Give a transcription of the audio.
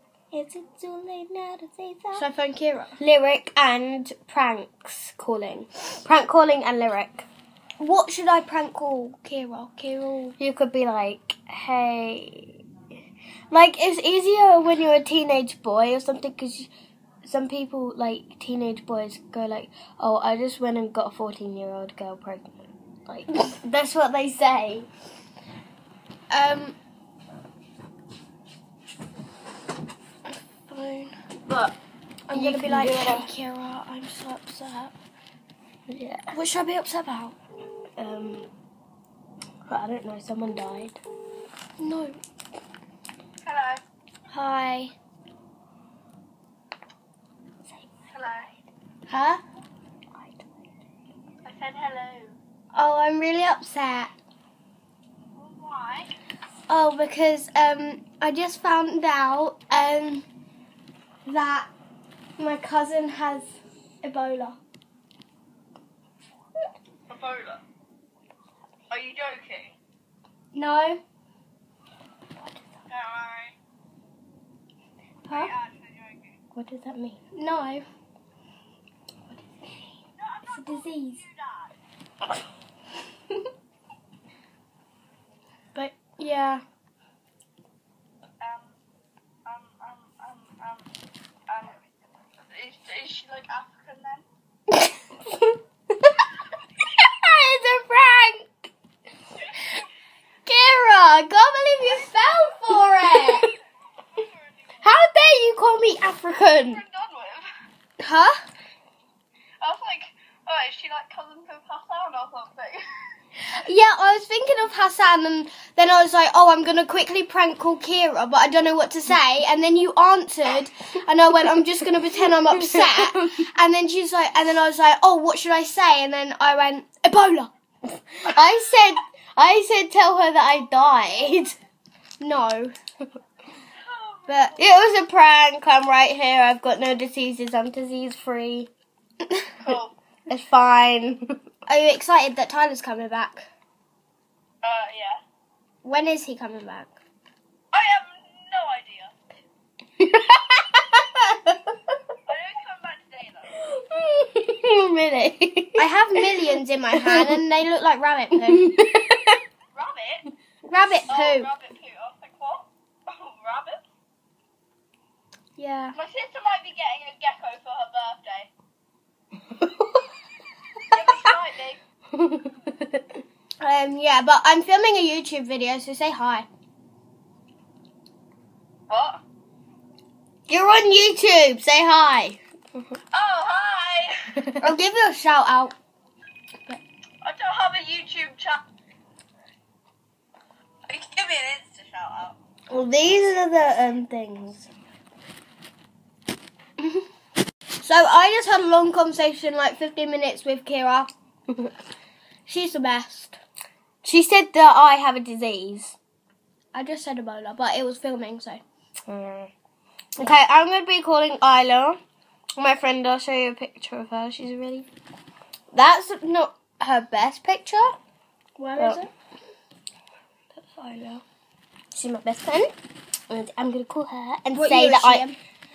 Is it too late now to say that? Should I phone Kira? Lyric and pranks calling. Prank calling and lyric. What should I prank call Kira? Kira. You could be like, hey. Like, it's easier when you're a teenage boy or something because some people, like, teenage boys go like, oh, I just went and got a 14 year old girl pregnant. Like, that's what they say. Um. Phone. But, I'm You gonna be like, hey Kira, I'm so upset. yeah. What should I be upset about? Um, I don't know, someone died. No. Hello. Hi. Hello. Huh? I said hello. Oh, I'm really upset. Why? Oh, because um, I just found out um that my cousin has Ebola. Ebola. Are you joking? No. Huh? Are you actually joking? What does that mean? No. No, I'm It's a disease. you that. But yeah. Um, um, um, um, um, um, is, is she like African then? it's a prank! Kira, I can't believe you fell for it. How dare you call me African? We're done with. huh? I was like, oh, is she like cousins with Hassan or something? Yeah, I was thinking of Hassan, and then I was like, "Oh, I'm gonna quickly prank call Kira," but I don't know what to say. And then you answered, and I went, "I'm just gonna pretend I'm upset." And then she's like, and then I was like, "Oh, what should I say?" And then I went, "Ebola." I said, I said, tell her that I died. No, but It was a prank. I'm right here. I've got no diseases. I'm disease free. cool. It's fine. are you excited that Tyler's coming back? Uh, yeah. When is he coming back? I have no idea. I know he's coming back today though. really? I have millions in my hand, and they look like rabbit poo. Rabbit? Rabbit poo. Oh, poo. rabbit poo. I was like, what? Oh, rabbit? Yeah. My sister might be getting a gecko for her birthday. Yeah, but might be. Um. Yeah, but I'm filming a YouTube video, so say hi. What? You're on YouTube. Say hi. Oh, hi! I'll give you a shout out. I don't have a YouTube chat. Give me an Insta shout out. Well, these are the um things. So I just had a long conversation, like 15 minutes with Kira. She's the best. She said that I have a disease. I just said Ebola, but it was filming, so. Mm. Okay, I'm going to be calling Isla. My friend, I'll show you a picture of her. She's really. That's not her best picture. Where is Oh. it? That's Isla. She's my best friend. And I'm going to call her and What say that is she I. in?